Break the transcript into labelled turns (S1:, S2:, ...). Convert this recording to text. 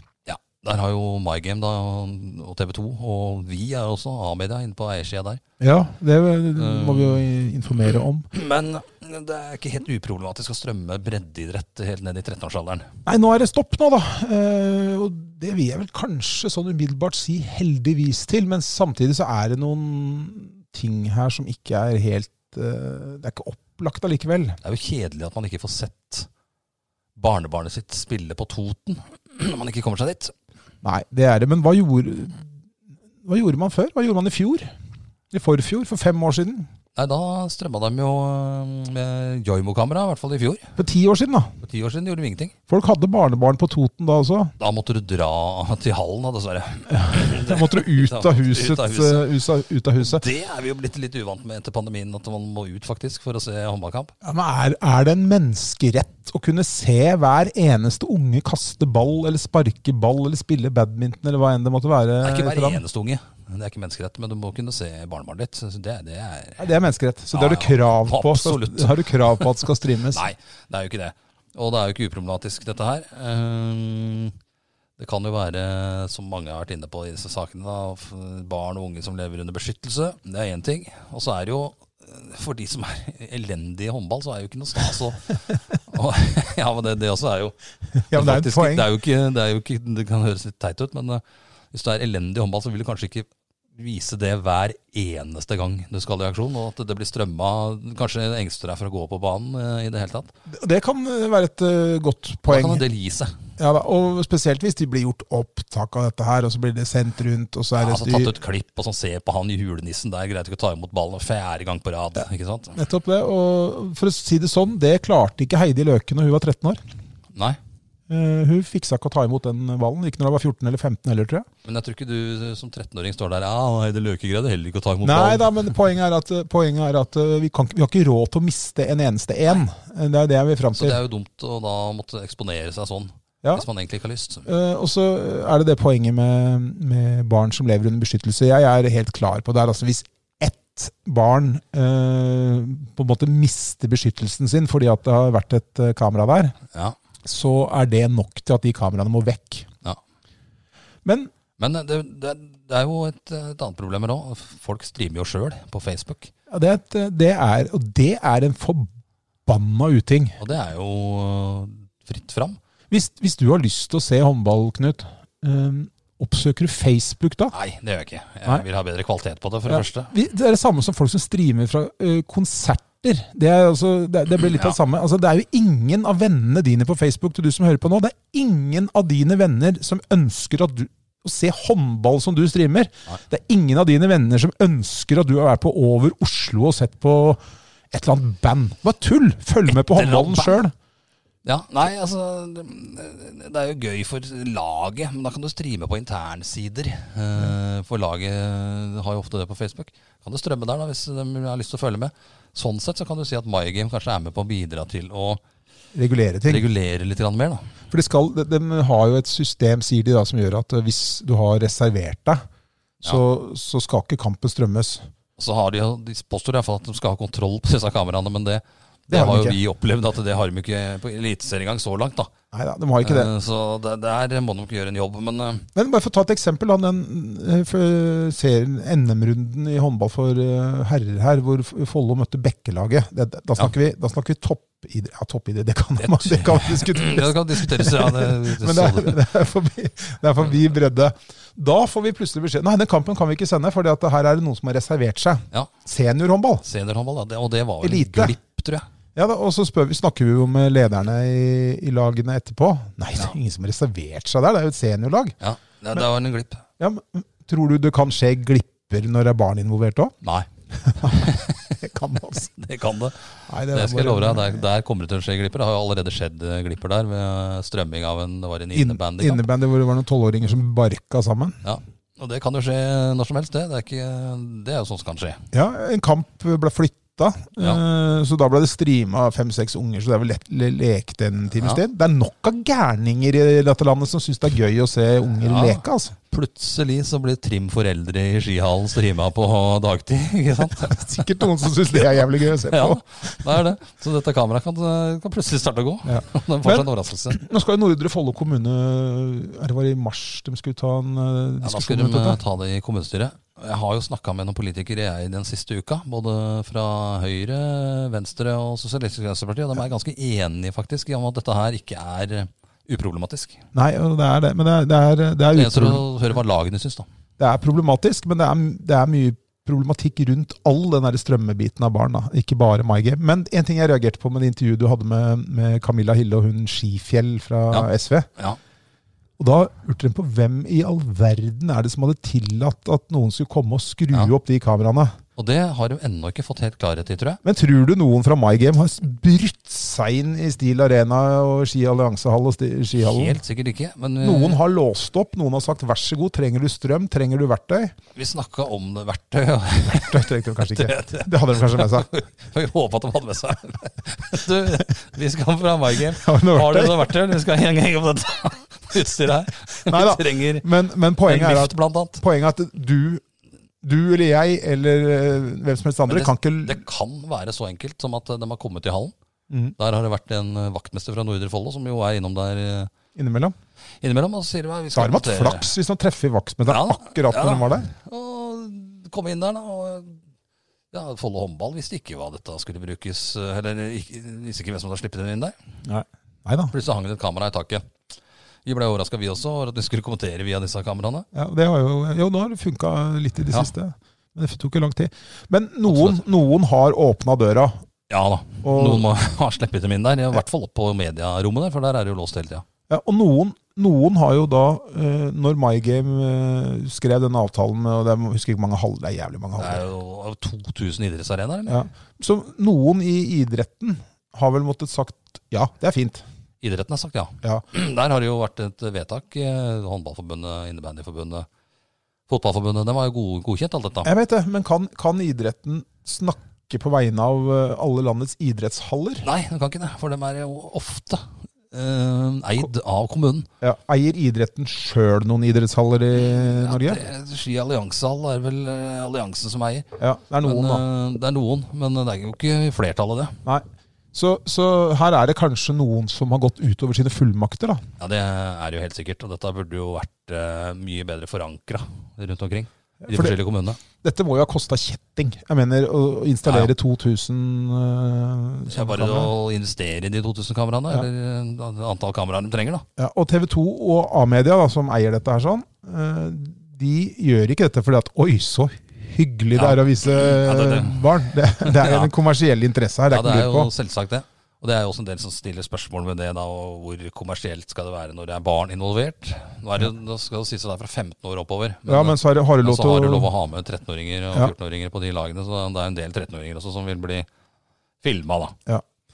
S1: Ja, Der har jo MyGame da, og TV 2 og vi er også A-media inne på eiersida der.
S2: Ja, det må vi jo informere om.
S1: Men det er ikke helt uproblematisk å strømme breddeidrett helt ned i 13-årsalderen.
S2: Nei, nå er det stopp nå, da. Eh, og det vil jeg vel kanskje sånn umiddelbart si heldigvis til, men samtidig så er det noen ting her som ikke er helt eh, Det er ikke opplagt allikevel.
S1: Det er jo kjedelig at man ikke får sett barnebarnet sitt spille på Toten når man ikke kommer seg dit.
S2: Nei, det er det. Men hva gjorde, hva gjorde man før? Hva gjorde man i fjor? I forfjor? For fem år siden?
S1: Nei, da strømma de jo øh, med Joimo-kamera, i hvert fall i fjor.
S2: For ti år siden, da.
S1: For ti år siden gjorde de ingenting.
S2: Folk hadde barnebarn på Toten da også.
S1: Da måtte du dra til hallen, da, dessverre.
S2: Da måtte du ut av huset.
S1: Ut av huset.
S2: eh, Ut av, ut av huset.
S1: Det er vi jo blitt litt uvant med etter pandemien, at man må ut faktisk for å se håndballkamp.
S2: Ja, men er, er det en menneskerett å kunne se hver eneste unge kaste ball, eller sparke ball, eller spille badminton, eller hva enn det måtte være?
S1: Det er ikke hver
S2: for ham?
S1: eneste unge. Det er ikke menneskerett, men du må kunne se barnebarnet ditt. Så Det, det er
S2: Nei, det er menneskerett, så det har du
S1: Ja, ja,
S2: krav på. Så,
S1: absolutt.
S2: det har du krav på at skal streames.
S1: Nei, det er jo ikke det. Og det er jo ikke uproblematisk, dette her. Ehm, Det kan jo være, som mange har vært inne på i disse sakene, da, f- barn og unge som lever under beskyttelse. Det er én ting. Og så er det jo, eh, for de som er elendige i håndball, så er det jo ikke noe stas å å- Ja, men det, det også er jo
S2: ja, men det er et
S1: faktisk-
S2: poeng.
S1: Det, er jo ikke, det, er jo ikke, det kan høres litt teit ut, men eh, hvis du er elendig i håndball, så vil du kanskje ikke vise det hver eneste gang du skal i aksjon, og at det blir strømma Kanskje engster deg for å gå på banen eh, i det hele tatt.
S2: Det kan eh, være et eh, godt
S1: Da
S2: poeng.
S1: kan en del gi seg.
S2: Ja, da, og spesielt hvis de blir gjort opptak av dette her, og så blir det sendt rundt, og så er
S1: Ja,
S2: det
S1: altså
S2: styr.
S1: Tatt ut klipp og sånn, se på han i julenissen der, greide ikke å ta imot ballen fjerde gang på rad. ikke sant?
S2: Nettopp det. Og for å si det sånn, det klarte ikke Heidi Løken når hun var 13 år.
S1: Nei,
S2: Eh, hun fiksa ikke å ta imot den ballen. Ikke når hun var 14 eller 15 heller, tror jeg.
S1: men jeg tror ikke du som 13-åring står der ja, nei, det løker greide heller ikke å ta imot
S2: Nei
S1: ballen.
S2: da, men poenget er at, poenget er at eh, vi, kan, ikke- vi har ikke råd til å miste en eneste en. Eh, Det er jo det jeg vil fram
S1: Så
S2: til.
S1: det er jo dumt å da måtte eksponere seg sånn,
S2: Ja.
S1: hvis man egentlig ikke har lyst.
S2: Eh, og så er det det poenget med, med barn som lever under beskyttelse. Jeg er helt klar på det. her, Altså, hvis ett barn eh, på en måte mister beskyttelsen sin fordi at det har vært et eh, kamera der,
S1: Ja.
S2: så er det nok til at de kameraene må vekk.
S1: Ja.
S2: Men
S1: Men det, det, det er jo et, et annet problem her òg. Folk streamer jo sjøl på Facebook.
S2: ja, det, er et, eh, det er Og det er en forbanna uting.
S1: Og det er jo eh, fritt fram.
S2: Hvis, hvis du har lyst til å se håndball, Knut, eh, oppsøker du Facebook da?
S1: Nei, det gjør jeg ikke. Jeg
S2: Nei.
S1: vil ha bedre kvalitet på det, for
S2: Ja.
S1: det første.
S2: Vi, det er det samme som folk som streamer fra ø, konserter. Det, er altså, det, det blir litt av det samme. Altså, det er jo ingen av vennene dine på Facebook til du som hører på nå. Det er ingen av dine venner som ønsker at du å se håndball som du streamer. Det er ingen av dine venner som ønsker at du har vært på Over Oslo og sett på et eller annet band. Bare tull! Følg med på
S1: eller annet
S2: håndballen sjøl.
S1: Ja, nei, altså Det det er jo gøy for laget, men da kan du streame på internsider. Eh, For laget eh, har jo ofte det på Facebook. Kan du strømme der da, hvis de har lyst til å følge med. Sånn sett så kan du si at MyGame kanskje er med på å bidra til å
S2: Regulere ting.
S1: regulere litt grann mer. da.
S2: For de, skal, de, de har jo et system, sier de, da, som gjør at ø, hvis du har reservert deg, så, så skal ikke kampen strømmes.
S1: Og Så har de, jo- de påstår i hvert fall at de skal ha kontroll på disse kameraene, men det, det,
S2: har de
S1: har jo
S2: ikke.
S1: vi opplevd at det har de ikke på Eliteserien engang så langt. da.
S2: Nei da, de har ikke det.
S1: Eh, Så det, der må de ikke gjøre en jobb. Men eh,
S2: Men bare for å ta et eksempel, da, den eh, for serien NM-runden i håndball for eh, herrer her, hvor F- Follo møtte Bekkelaget. Det, da, snakker vi, da snakker vi toppidrett. Ja, toppidrett, det kan man det kan man diskutere.
S1: det kan diskuteres. ja, det, det,
S2: Men det er, det, er forbi, det er forbi bredde. Da får vi plutselig beskjed Nei, den kampen kan vi ikke sende, for her er det noen som har reservert seg.
S1: Ja.
S2: Seniorhåndball.
S1: Seniorhåndball, da. Det, og det var vel en
S2: Elite.
S1: glipp, tror jeg.
S2: Ja, da, og så spør vi, snakker vi jo med lederne i, i lagene etterpå. Nei, det er ingen som har reservert seg der. Det er jo et seniorlag.
S1: Ja, det, det var en glipp.
S2: Ja, men, mm, tror du det kan skje glipper når det er barn involvert òg?
S1: Nei,
S2: Det kan man altså.
S1: det kan det.
S2: Nei,
S1: Det skal jeg love deg. Der,
S2: bare-
S1: der kommer det til å skje glipper. Det har jo allerede skjedd eh, glipper der ved strømming av en det var en
S2: In-
S1: innebandykamp.
S2: innebandy hvor det var noen tolvåringer som barka sammen.
S1: Ja. Og det kan jo skje når som helst, det. Det er, ikke, det er jo sånt som kan skje.
S2: Ja, En kamp ble flytta, eh, så da ble det streama fem-seks unger. Så det er vel lett le lekte en times
S1: Ja.
S2: tid. Det er nok av gærninger i dette landet som syns det er gøy å se unger
S1: Ja.
S2: leke. altså.
S1: Plutselig så blir Trim foreldre i skihallen streama på dagtid, ikke sant?
S2: Sikkert noen som syns det er jævlig gøy å se på.
S1: Ja, det er det. Så dette kameraet kan, eh, kan plutselig starte å gå.
S2: Ja.
S1: Det får seg en overraskelse.
S2: Nå skal jo Nordre Follo kommune er Det var i mars de skulle ta en eh,
S1: Ja, da
S2: diskusjon
S1: skal de
S2: rundt dette.
S1: ta det i kommunestyret. Jeg har jo snakka med noen politikere jeg den siste uka, både fra Høyre, Venstre og Sosialistisk Venstreparti, og de er ganske enige faktisk i om at dette her ikke er eh, uproblematisk.
S2: Nei, det er det. Men det er, det er, det er
S1: Det gjenstår å
S2: utro-
S1: høre hva lagene syns, da.
S2: Det er problematisk, men det er, det er mye problematikk rundt all den der strømmebiten av barn. da. Ikke bare MyGame. Men en ting jeg reagerte på med det intervjuet du hadde med, med Camilla Hille og hun Skifjell fra
S1: Ja.
S2: SV.
S1: Ja.
S2: Og da lurte de på hvem i all verden er det som hadde tillatt at noen skulle komme og skru
S1: Ja.
S2: opp de kameraene.
S1: Og det har de ennå ikke fått helt klarhet i, tror jeg.
S2: Men tror du noen fra MyGame har brutt seg inn i Stil Arena og Ski Alliansehall og Sti- Skihallen?
S1: Helt sikkert ikke. Men eh,
S2: Noen har låst opp, noen har sagt 'vær så god, trenger du strøm, trenger du verktøy'?
S1: vi snakka om det verktøyet.
S2: Det trengte de kanskje ikke. Det hadde de kanskje med seg.
S1: Jeg håper at de hadde med seg Du, vi skal fra MyGame.
S2: Har du noe
S1: Har dere
S2: verktøy?
S1: noe verktøy? Vi skal henge henge opp dette utstyret her.
S2: Neida.
S1: Vi trenger
S2: Men, men poenget,
S1: en
S2: er
S1: lift,
S2: at,
S1: blant annet.
S2: poenget er at du, du eller jeg eller eh, hvem som helst andre
S1: Men
S2: kan ikke
S1: Det Mm. kan være så enkelt som at eh, de har kommet i hallen.
S2: Mhm.
S1: Der har det vært en eh, vaktmester fra Nordre Follo som jo er innom der eh,
S2: innimellom.
S1: innimellom. Og så sier de "Nei, vi
S2: Da
S1: skal
S2: har de hatt
S1: notere."
S2: flaks hvis de treffer vaktmesteren
S1: Ja da,
S2: akkurat
S1: ja
S2: når de
S1: da.
S2: var der.
S1: Og komme inn der, da. Og, ja, Follo håndball visste ikke hva dette skulle brukes eh, Eller ikke, visste ikke hvem som hadde sluppet den inn der.
S2: Nei. da.
S1: Plutselig hang det et kamera i taket. Vi ble overraska, vi også, over at vi skulle kommentere via disse kameraene.
S2: Ja, det har jo, jo, nå har det funka litt i det
S1: Ja.
S2: siste. Men det tok jo lang tid. Men noen, noen har åpna døra.
S1: Ja da.
S2: Og,
S1: Noen må ha sluppet dem inn der. I hvert fall opp på medierommet der, for der er det jo låst hele tida.
S2: ja, og noen, noen har jo da, eh, når MyGame eh, skrev denne avtalen med og det er, jeg husker ikke mange halv, det er jævlig mange
S1: Det
S2: halvdeler.
S1: er jo 2000 idrettsarenaer. eller?
S2: Ja. Så noen i idretten har vel måttet sagt ja, det er fint.
S1: Idretten har sagt ja.
S2: Ja.
S1: Der har det jo vært et vedtak. eh, Håndballforbundet, innebandyforbundet, fotballforbundet. De var jo god, godkjent, alt dette.
S2: Jeg vet det, men kan, kan idretten snakke på vegne av eh, alle landets idrettshaller?
S1: Nei, de kan ikke det. For de er jo ofte eh, eid av kommunen.
S2: Ja, eier idretten sjøl noen idrettshaller i Norge?
S1: Ja, det- Ski alliansehall er vel eh, alliansen som eier.
S2: Ja, det er
S1: Men,
S2: noen, da.
S1: eh, det er noen, men det er jo ikke flertallet, det.
S2: Nei. Så, så her er det kanskje noen som har gått utover sine fullmakter, da.
S1: Ja, Det er jo helt sikkert. Og dette burde jo vært eh, mye bedre forankra rundt omkring. i de
S2: For det-
S1: forskjellige kommunene.
S2: Dette må jo ha kosta kjetting. Jeg mener, å å installere
S1: Ja, ja.
S2: 2000 eh,
S1: Det er bare
S2: kameraer.
S1: å investere i de 2000 kameraene,
S2: Ja.
S1: eller eh, antall kameraer de trenger. da.
S2: Ja, og TV 2 og A-media, da, som eier dette her sånn, eh, de gjør ikke dette fordi at Oi, så hyggelig det
S1: Ja.
S2: er å vise
S1: Ja, det er det.
S2: eh, barn. Det, det er
S1: Ja.
S2: en kommersiell interesse her. Det er
S1: Ja, det
S2: ikke
S1: er
S2: lurt
S1: jo
S2: på.
S1: selvsagt det. Og det er jo også en del som stiller spørsmål med det, da, og hvor kommersielt skal det være når det er barn involvert? Nå, er det, nå skal det sies at det er fra 15 år oppover.
S2: Ja, men så har, har du lov
S1: så har du
S2: til
S1: lov
S2: å
S1: å ha med 13-åringer og
S2: Ja.
S1: 14-åringer på de lagene, så det er en del 13-åringer også som vil bli filma, da.